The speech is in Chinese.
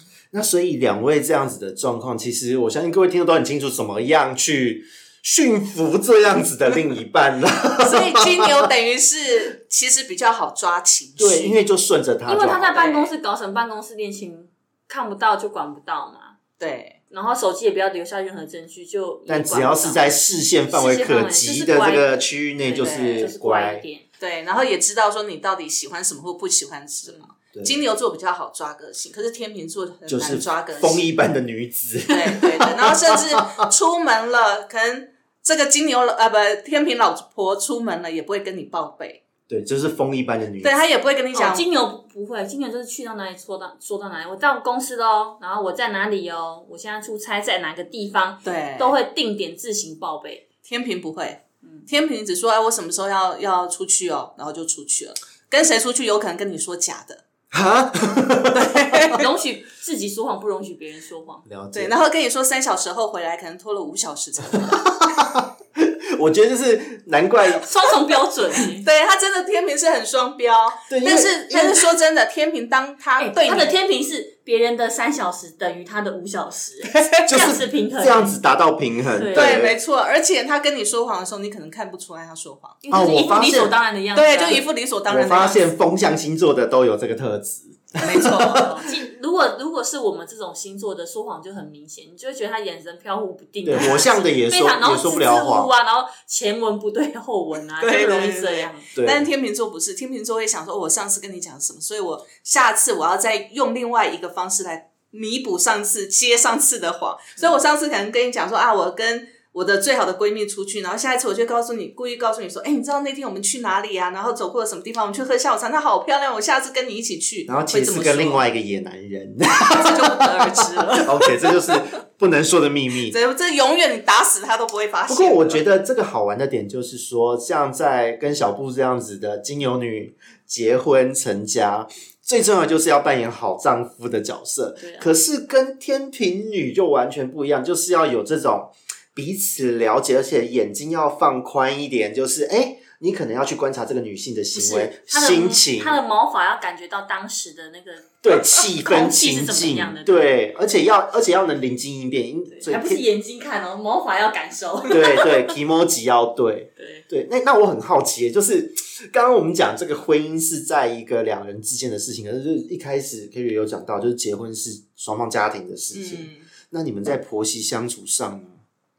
那所以两位这样子的状况，其实我相信各位听众都很清楚，怎么样去驯服这样子的另一半 啦。 所以金牛等于是其实比较好抓情绪，对，因为就顺着他因就好，为他在办公室搞成办公室恋情，看不到就管不到嘛。对然后手机也不要留下任何证据，就也但管不到只要是在视线范围视线范可围及就是的乖这个区域内，对就是就是乖一点，对，然后也知道说你到底喜欢什么或不喜欢什么。对金牛座比较好抓个性，可是天秤座很就是难抓个性。风一般的女子。对对对，然后甚至出门了，可能这个金牛老呃不天平老婆出门了也不会跟你报备，对，就是风一般的女子对。她也不会跟你哦讲，金牛不不会，金牛就是去到哪里说到说到哪里，我到公司了哦，然后我在哪里哦，我现在出差在哪个地方，对，都嗯会定点自行报备。 天平不会，天平只说哎我什么时候要要出去哦，然后就出去了，跟谁出去有可能跟你说假的，哈，容许自己说谎，不容许别人说谎。了解对，。然后跟你说三小时后回来，可能拖了五小时才回来，我觉得就是难 怪，双重标准、欸，对他真的天平是很双标，对因为但是因为但是说真的，天平当他哎对他你的天平是别人的三小时等于他的五小时，就这样是子平衡，这样子达到平衡。对对，没错，而且他跟你说谎的时候，你可能看不出来他说谎，因为就是哦一我副发理现所当然的样子啊、对，就一副理所当然的我发样子。现风象星座的都有这个特质。没错，哦其 实如果如果是我们这种星座的，说谎就很明显，你就会觉得他眼神飘忽不定、对啊，，火象的也 非说常，然后也说支不支了吾吾谎。啊，然后前文不对后 文啊，就对容易对这样。对，但是天秤座不是，天秤座会想说、哦我上次跟你讲什么，所以我下次我要再用另外一个方式来弥补上次接上次的谎，所以我上次可能跟你讲说啊，我跟。我的最好的闺蜜出去，然后下一次我就告诉你，故意告诉你说，哎、你知道那天我们去哪里啊？然后走过了什么地方？我们去喝下午茶，她好漂亮，我下次跟你一起去。然后其会实这是么跟说 另外一个野男人。这就不得而知了。 OK，这就是不能说的秘密。这这永远你打死他都不会发现。不过我觉得这个好玩的点就是说，像在跟小布这样子的金牛女结婚成家，最重要的就是要扮演好丈夫的角色。对啊可是跟天平女就完全不一样，就是要有这种彼此了解，而且眼睛要放宽一点，就是哎。诶你可能要去观察这个女性的就行为是、他的心情、他的毛发要感觉到当时的那个，对气氛、空气是情怎么境样的，对，而且要而且要能临机应变，因所以还不是眼睛看哦，毛发要感受。 对对 e m o j i 要对，对，对，那那我很好奇耶，就是刚刚我们讲这个婚姻是在一个两人之间的事情，可是就是一开始 Kerry 有讲到，就是结婚是双方家庭的事情。嗯，那你们在婆媳相处上呢，